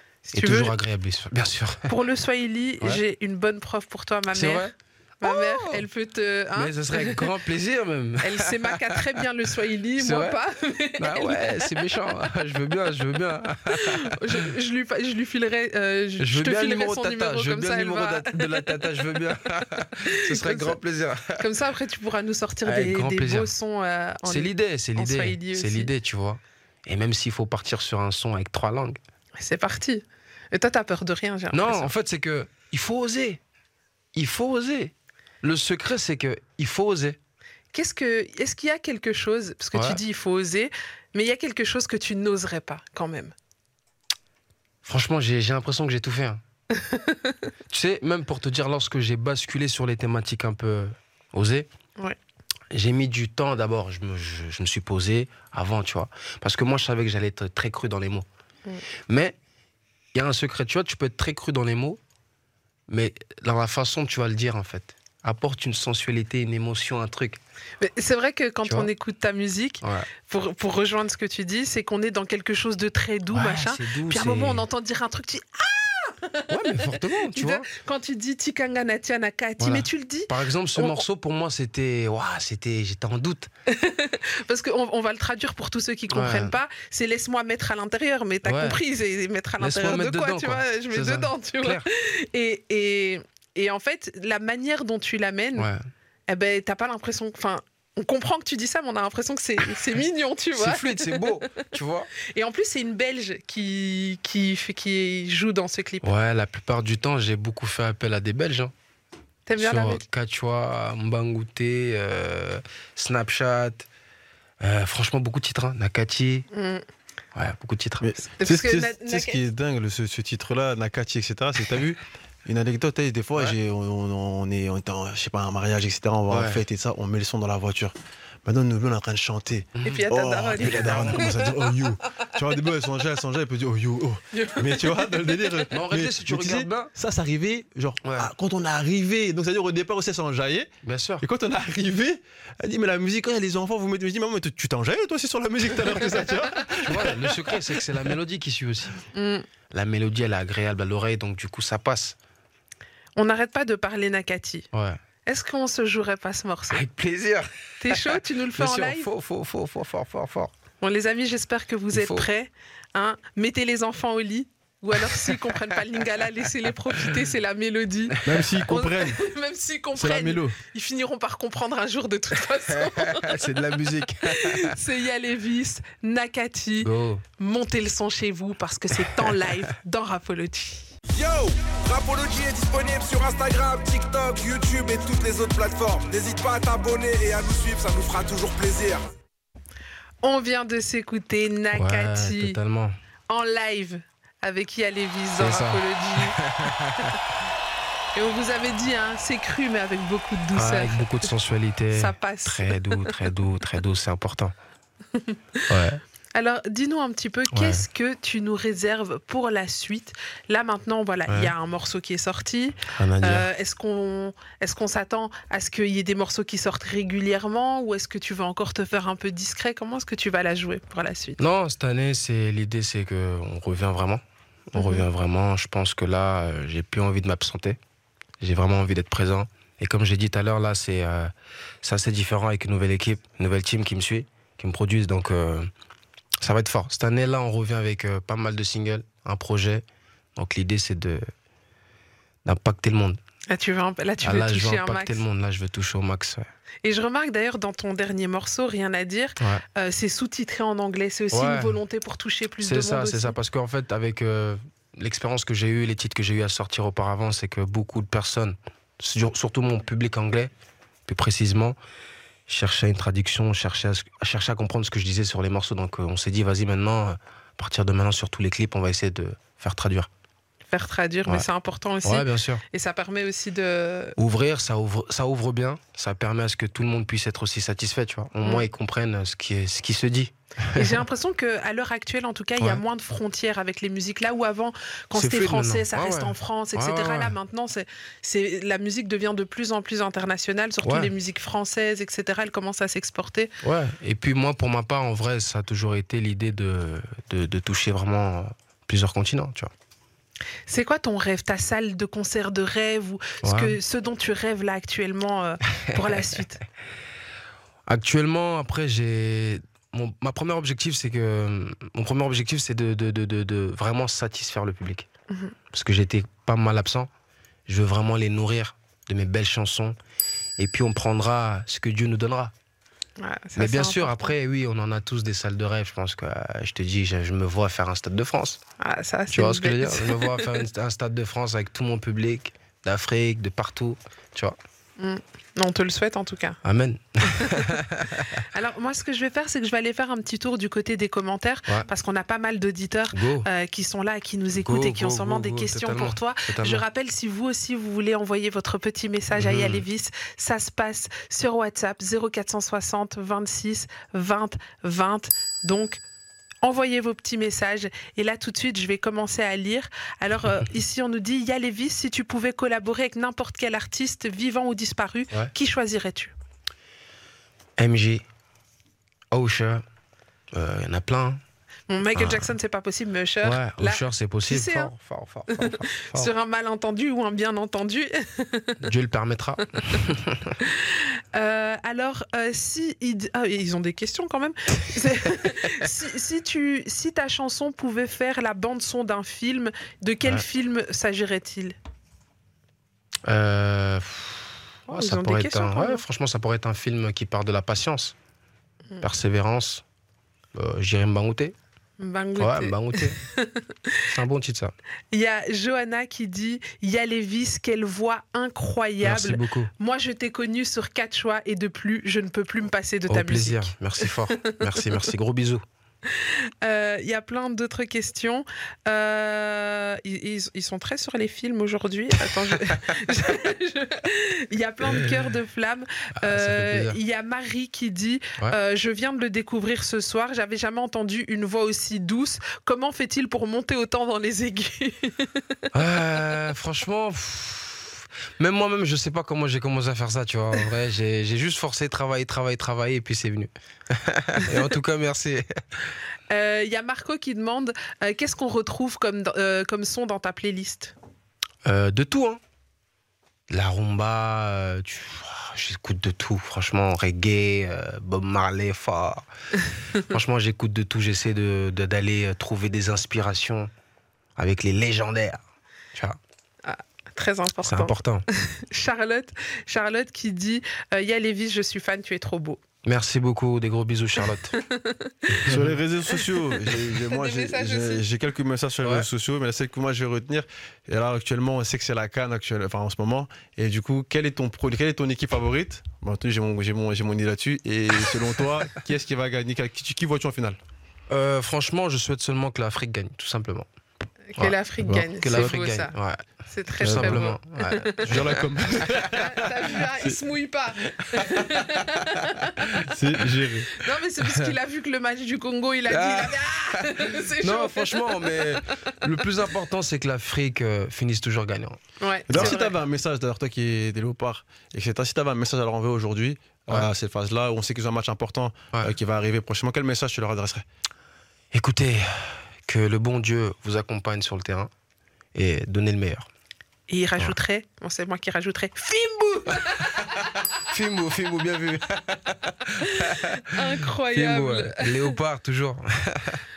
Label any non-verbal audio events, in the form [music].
si Et tu veux, toujours agréable, bien sûr. pour le Swahili, Ouais. j'ai une bonne prof pour toi, ma C'est mère. vrai Ma Oh mère, elle peut te. Ah, hein, Mais ce [laughs] serait avec grand plaisir, même. Elle s'émaca très bien le Swahili, C'est moi vrai pas. [laughs] Bah ouais, c'est méchant. Je veux bien, je veux bien. [laughs] Je, je lui, fa- je lui filerai, euh, je, Je je veux te bien le filerai numéro son tata. numéro je veux comme bien ça, le elle numéro va- de la tata. Je veux [laughs] bien. Ce serait Comme ça. grand plaisir. comme ça après tu pourras nous sortir Avec des, grand des plaisir. beaux sons. euh, en C'est l'idée, c'est en l'idée, Swahili c'est aussi. l'idée, tu vois. Et même s'il faut partir sur un son avec trois langues. C'est parti. Et toi t'as peur de rien, j'ai Non, l'impression. en fait, c'est que il faut oser. Il faut oser. Le secret, c'est que il faut oser. Qu'est-ce que, est-ce qu'il y a quelque chose parce que tu Ouais. dis il faut oser, mais il y a quelque chose que tu n'oserais pas quand même. Franchement, j'ai j'ai l'impression que j'ai tout fait. hein. [laughs] tu sais, même pour te dire, lorsque j'ai basculé sur les thématiques un peu euh, osées, Ouais. j'ai mis du temps d'abord. Je me, je- je me suis posé avant, tu vois. Parce que moi, je savais que j'allais être très cru dans les mots. Ouais. Mais il y a un secret, tu vois, tu peux être très cru dans les mots, mais dans la façon dont tu vas le dire, en fait. Apporte une sensualité, une émotion, un truc. Mais c'est vrai que quand Tu on vois écoute ta musique, Ouais. pour, pour rejoindre ce que tu dis, c'est qu'on est dans quelque chose de très doux, Ouais, machin. c'est doux, Puis à un c'est- moment, on entend dire un truc, tu, Ouais, mais fortement, [laughs] tu vois. quand tu dis Tikanga Natia Nakati, Voilà. mais tu le dis Par exemple, ce On- morceau, pour moi, c'était. Ouah, c'était. J'étais en doute. Parce qu'on on va le traduire pour tous ceux qui comprennent Ouais. pas. C'est laisse-moi mettre à l'intérieur, mais t'as Ouais. compris, c'est mettre à l'intérieur de Laisse-moi mettre quoi, dedans, tu quoi. vois Je mets C'est ça. dedans, tu vois. Clair. Et, et, et en fait, la manière dont tu l'amènes, Ouais. eh ben, t'as pas l'impression. que- Enfin, on comprend que tu dis ça, mais on a l'impression que c'est c'est mignon, tu C'est vois. fluide, c'est beau, tu vois. Et en plus, c'est une Belge qui, qui, fait- qui joue dans ce clip. Ouais, la plupart du temps, j'ai beaucoup fait appel à des Belges. hein. T'aimes bien la sur Belge Kachwa, Mbangouté, euh, Snapchat. Euh, franchement, beaucoup de titres. hein. Nakati, Mm. ouais, beaucoup de titres. Mais Parce C'est ce, que qui est- Na- c'est Naka- ce qui est dingue, le- ce, ce titre-là, Nakati, etc. C'est, t'as vu une anecdote, eh, des fois, Ouais. j'ai- on, on- on est, on est en, je sais pas, un mariage, etc. On va Ouais. en fête et ça, on met le son dans la voiture. Maintenant, nous, on est en train de chanter. Et puis, il y a Oh, ta daronne. et la daronne commence à dire oh you. Tu vois, au début, elle songeait, elle songeait, elle peut dire oh you, oh. Mais tu vois, dans le délire. Mais en réalité, si tu mais regardes sais, bien- Ça, c'est arrivé, genre, Ouais. ah, quand on est arrivé. Donc, c'est-à-dire, au départ, aussi, elle s'enjaillait. Bien sûr. Et quand on est arrivé, elle dit, mais la musique, quand les enfants, vous mettez. Je dis, maman, mais tu tu t'enjailles, toi aussi, sur la musique tout à l'heure, que ça, tu vois. Tu vois, le secret, c'est que c'est la mélodie qui suit aussi. Mm. La mélodie, elle est agréable à l'oreille, donc du coup, ça passe. On n'arrête pas de parler Nakati. Ouais. Est-ce qu'on se jouerait pas ce morceau Avec plaisir. T'es chaud Tu nous le fais Bien en sûr. live Fort, fort, fort, fort, fort, fort, fort. Bon, les amis, j'espère que vous Il êtes faut. prêts. hein. Mettez les enfants au lit. Ou alors, [laughs] s'ils comprennent pas le lingala, laissez-les profiter, c'est la mélodie. Même s'ils comprennent, Même s'ils c'est la comprennent, mélo. ils finiront par comprendre un jour de toute façon. [laughs] c'est de la musique. c'est Yalevis, Nakati. Go. Montez le son chez vous parce que c'est en live dans Rapology. Yo Rapology est disponible sur Instagram, TikTok, YouTube et toutes les autres plateformes. N'hésite pas à t'abonner et à nous suivre, ça nous fera toujours plaisir. On vient de s'écouter Nakati. Ouais, totalement. en live avec Ia Lévis dans C'est ça. Rapology. [laughs] Et on vous avait dit, hein, c'est cru mais avec beaucoup de Ah, douceur. avec beaucoup de sensualité. Ça passe. Très doux, très doux, très doux, [laughs] c'est important. Ouais. Alors, dis-nous un petit peu, qu'est-ce que tu nous réserves pour la suite Là, maintenant, voilà, il y a un morceau qui est sorti. Rien à dire. Euh, est-ce qu'on est qu'on s'attend à ce qu'il y ait des morceaux qui sortent régulièrement ou est-ce que tu vas encore te faire un peu discret Comment est-ce que tu vas la jouer pour la suite Non, cette année, c'est l'idée, c'est que on revient vraiment. On Mhm. revient vraiment. Je pense que là, euh, j'ai plus envie de m'absenter. J'ai vraiment envie d'être présent. Et comme j'ai dit tout à l'heure, là, c'est euh, c'est assez différent avec une nouvelle équipe, une nouvelle team qui me suit, qui me produisent. Donc, euh, ça va être fort. Cette année, là, on revient avec euh, pas mal de singles, un projet. Donc, l'idée, c'est de d'impacter le monde. Là, tu veux, un- là, tu Ah, veux là, je veux toucher un impacter max. le monde. Là, je veux toucher au max. ouais. Et je remarque d'ailleurs dans ton dernier morceau, rien à dire, Ouais. Euh, c'est sous-titré en anglais. C'est aussi Ouais. une volonté pour toucher plus de C'est monde. ça, aussi. c'est ça. Parce qu'en fait, avec euh, l'expérience que j'ai eue, les titres que j'ai eu à sortir auparavant, c'est que beaucoup de personnes, sur- surtout mon public anglais, plus précisément, cherchaient une traduction, cherchaient à, ce- cherchaient à comprendre ce que je disais sur les morceaux. Donc euh, on s'est dit, vas-y, maintenant, euh, à partir de maintenant, sur tous les clips, on va essayer de faire traduire. Faire traduire, mais Ouais. c'est important aussi. Ouais, bien sûr. Et ça permet aussi de. Ouvrir, ça ouvre, ça ouvre bien, ça permet à ce que tout le monde puisse être aussi satisfait, tu vois. Au Mm. moins, ils comprennent ce qui, est- ce qui se dit. Et j'ai l'impression qu'à l'heure actuelle, en tout cas, il y a Ouais. moins de frontières avec les musiques. Là où avant, quand C'est c'était fluide français, maintenant. ça Ouais, reste ouais. en France, Ouais, etc. ouais, Là ouais. maintenant, c'est, c'est, la musique devient de plus en plus internationale, surtout Ouais. les musiques françaises, etc. Elles commencent à s'exporter. Ouais, et puis moi, pour ma part, en vrai, ça a toujours été l'idée de, de, de toucher vraiment plusieurs continents, tu vois. C'est quoi ton rêve, ta salle de concert de rêve ou ce, Ouais. que, ce dont tu rêves là actuellement euh, pour la [laughs] suite Actuellement, après, j'ai. Mon, ma première objectif, c'est que. Mon premier objectif, c'est de, de, de, de, de vraiment satisfaire le public. Mhm. Parce que j'étais pas mal absent. Je veux vraiment les nourrir de mes belles chansons. Et puis, on prendra ce que Dieu nous donnera. Ouais, ça, Mais c'est bien sûr, important. après, oui, on en a tous des salles de rêve. Je pense que euh, je te dis, je, je me vois faire un stade de France. Ah, ça, c'est Tu vois une ce que je veux belle- dire Je me vois faire une- un stade de France avec tout mon public, d'Afrique, de partout. Tu vois Non, On te le souhaite en tout cas. Amen. Alors moi, ce que je vais faire, c'est que je vais aller faire un petit tour du côté des commentaires Ouais. parce qu'on a pas mal d'auditeurs. Go. euh, qui sont là, qui nous écoutent Go, et qui ont go, sûrement go, des go, questions totalement, pour toi. totalement. Je rappelle, si vous aussi vous voulez envoyer votre petit message à Mhm. Yalevis, ça se passe sur WhatsApp 0460 26 20 20. Donc Envoyez vos petits messages et là tout de suite je vais commencer à lire. Alors [laughs] euh, ici on nous dit Yalevis, si tu pouvais collaborer avec n'importe quel artiste vivant ou disparu, Ouais. qui choisirais-tu MJ, Osher, il euh, y en a plein. Bon, Michael Ah. Jackson, c'est pas possible, mais Usher, Ouais, là, Osher, c'est possible. sais, hein. fort, fort, fort, [laughs] fort, fort, fort. sur un malentendu ou un bien entendu. Dieu le permettra. Euh, alors, euh, si id- ah, ils ont des questions quand [laughs] même. C'est- si, si tu, si ta chanson pouvait faire la bande son d'un film, de quel Ouais. film s'agirait-il Euh, pff, Oh, ouais, ils ça ont des pourrait être questions, un- quand ouais, même. franchement, ça pourrait être un film qui part de la patience, Mm. persévérance. Euh, J'irai Mbangouté. Banggood. Ouais, bah. Mbangouté. [laughs] c'est un bon titre, ça. Il y a Johanna qui dit Il y a Lévis, quelle voix Merci incroyable. beaucoup. Moi, je t'ai connue sur quatre choix et de plus, je ne peux plus me passer de Au ta plaisir. musique. Merci fort. Merci, merci. Gros bisous. Euh, Il y a plein d'autres questions. Euh, ils, ils- ils sont très sur les films aujourd'hui. Attends, je- [laughs] je- je- Il y a plein de cœurs de flammes. Ah, ça fait Euh, plaisir. Il y a Marie qui dit Ouais. euh, Je viens de le découvrir ce soir. J'avais jamais entendu une voix aussi douce. Comment fait-il pour monter autant dans les aigus Euh, franchement, pff, même moi-même, je sais pas comment j'ai commencé à faire ça, tu vois. En vrai, j'ai j'ai juste forcé, travailler, travailler, travailler, et puis c'est venu. [laughs] et en tout cas, merci. [laughs] Euh, Il y a Marco qui demande euh, Qu'est-ce qu'on retrouve comme, dans- euh, comme son dans ta playlist Euh, de tout, hein. De La rumba, euh, tu- ah, j'écoute de tout, franchement. Reggae, euh, Bob Marley, [laughs] fort. franchement, j'écoute de tout. J'essaie d'aller de, d'aller euh, trouver des inspirations avec les légendaires. Tu vois, Très c'est important. important. Charlotte, Charlotte qui dit euh, Ya Lévis, je suis fan, tu es trop beau. Merci beaucoup. Des gros bisous, Charlotte. [laughs] Sur les réseaux sociaux, j'ai- j'ai- moi, Des j'ai- messages j'ai aussi. j'ai quelques messages sur les Ouais. réseaux sociaux, mais la celle que moi je vais retenir, et là actuellement, on sait que c'est la Cannes actuelle, enfin, en ce moment, et du coup, quel est ton pro- quelle est ton équipe favorite Bon, entendu, j'ai mon, j'ai mon, j'ai mon idée là-dessus, et [laughs] selon toi, qui est-ce qui va gagner Qui, qui vois-tu en finale Euh, franchement, je souhaite seulement que l'Afrique gagne, tout simplement. Que Ouais, l'Afrique bon, gagne. Que C'est l'Afrique beau gagne. ça. ouais, C'est très tout très beau. simplement. [laughs] ouais. Je viens la com. T'as vu, hein, il se mouille pas. C'est géré. Non, mais c'est parce qu'il a vu que le match du Congo, il a dit, Ah. il a dit, Ah [laughs] C'est Non, chaud. franchement, mais le plus important, c'est que l'Afrique euh, finisse toujours gagnant. Ouais, D'ailleurs, c'est si vrai. t'avais un message, d'ailleurs, toi qui es des léopards, etc., si t'avais un message à leur envoyer aujourd'hui, euh, Ouais. à cette phase-là, où on sait qu'ils ont un match important Ouais. euh, qui va arriver prochainement, quel message tu leur adresserais Écoutez, que le bon Dieu vous accompagne sur le terrain et donnez le meilleur. Et il rajouterait, bon, c'est moi qui rajouterais, Fimbou Fimou, Fimou, bien vu. Incroyable Fimou, ouais. euh, Léopard, toujours.